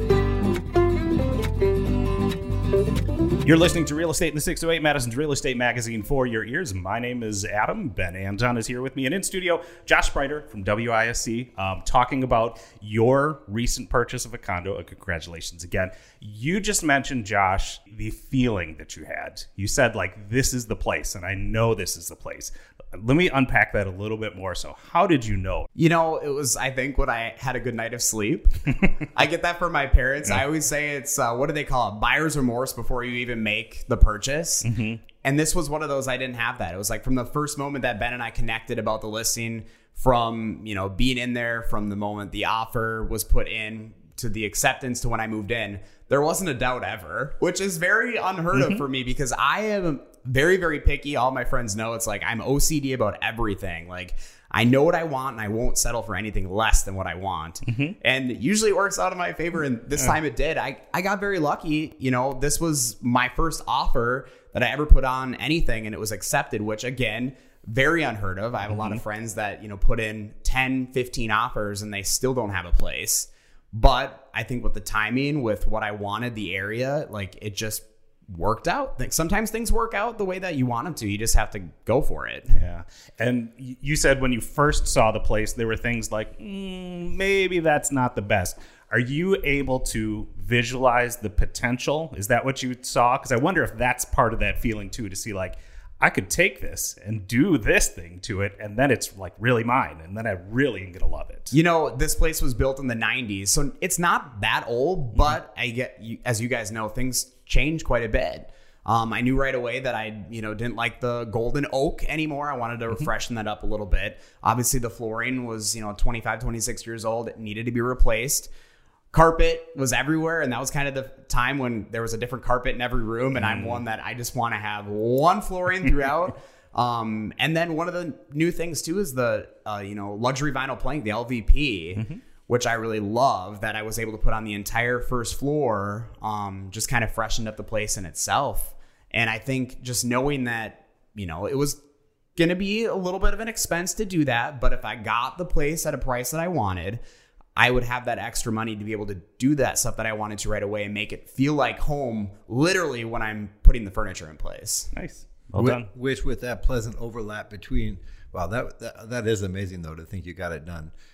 You're listening to Real Estate in the 608, Madison's Real Estate Magazine for your ears. My name is Adam. Ben Anton is here with me. And in studio, Josh Spreiter from WISC, um, talking about your recent purchase of a condo. Uh, congratulations again. You just mentioned, Josh, the feeling that you had. You said, like, this is the place, and I know this is the place. Let me unpack that a little bit more. So, how did you know? You know, it was, I think, when I had a good night of sleep. I get that from my parents. I always say it's, uh, what do they call it? Buyer's remorse before you even make the purchase. And this was one of those, I didn't have that. It was like from the first moment that Ben and I connected about the listing, from, you know, being in there, from the moment the offer was put in to the acceptance to when I moved in, there wasn't a doubt ever, which is very unheard of for me because I am very, very picky. All my friends know it's like I'm OCD about everything. Like I know what I want and I won't settle for anything less than what I want. Mm-hmm. And usually it works out in my favor. And this time it did. I, I got very lucky. You know, this was my first offer that I ever put on anything and it was accepted, which again, very unheard of. I have a lot of mm-hmm. friends that, you know, put in 10, 15 offers and they still don't have a place. But I think with the timing, with what I wanted, the area, like it just worked out. Like sometimes things work out the way that you want them to. You just have to go for it. Yeah. And you said when you first saw the place, there were things like, mm, maybe that's not the best. Are you able to visualize the potential? Is that what you saw? Because I wonder if that's part of that feeling too, to see like, I could take this and do this thing to it, and then it's like really mine, and then I really am gonna love it. You know, this place was built in the 90s, so it's not that old, but I get you, as you guys know, things change quite a bit. Um, I knew right away that I, you know, didn't like the golden oak anymore. I wanted to freshen that up a little bit. Obviously, the flooring was, you know, 25, 26 years old. It needed to be replaced. Carpet was everywhere, and that was kind of the time when there was a different carpet in every room. And I'm one that I just want to have one flooring throughout. um, and then one of the new things too is the, uh, you know, luxury vinyl plank, the LVP which I really love that I was able to put on the entire first floor, um, just kind of freshened up the place in itself. And I think just knowing that, you know, it was going to be a little bit of an expense to do that, but if I got the place at a price that I wanted, I would have that extra money to be able to do that stuff that I wanted to right away and make it feel like home literally when I'm putting the furniture in place. Nice. Well Whi- done. Which, with that pleasant overlap between, wow, that, that that is amazing though to think you got it done.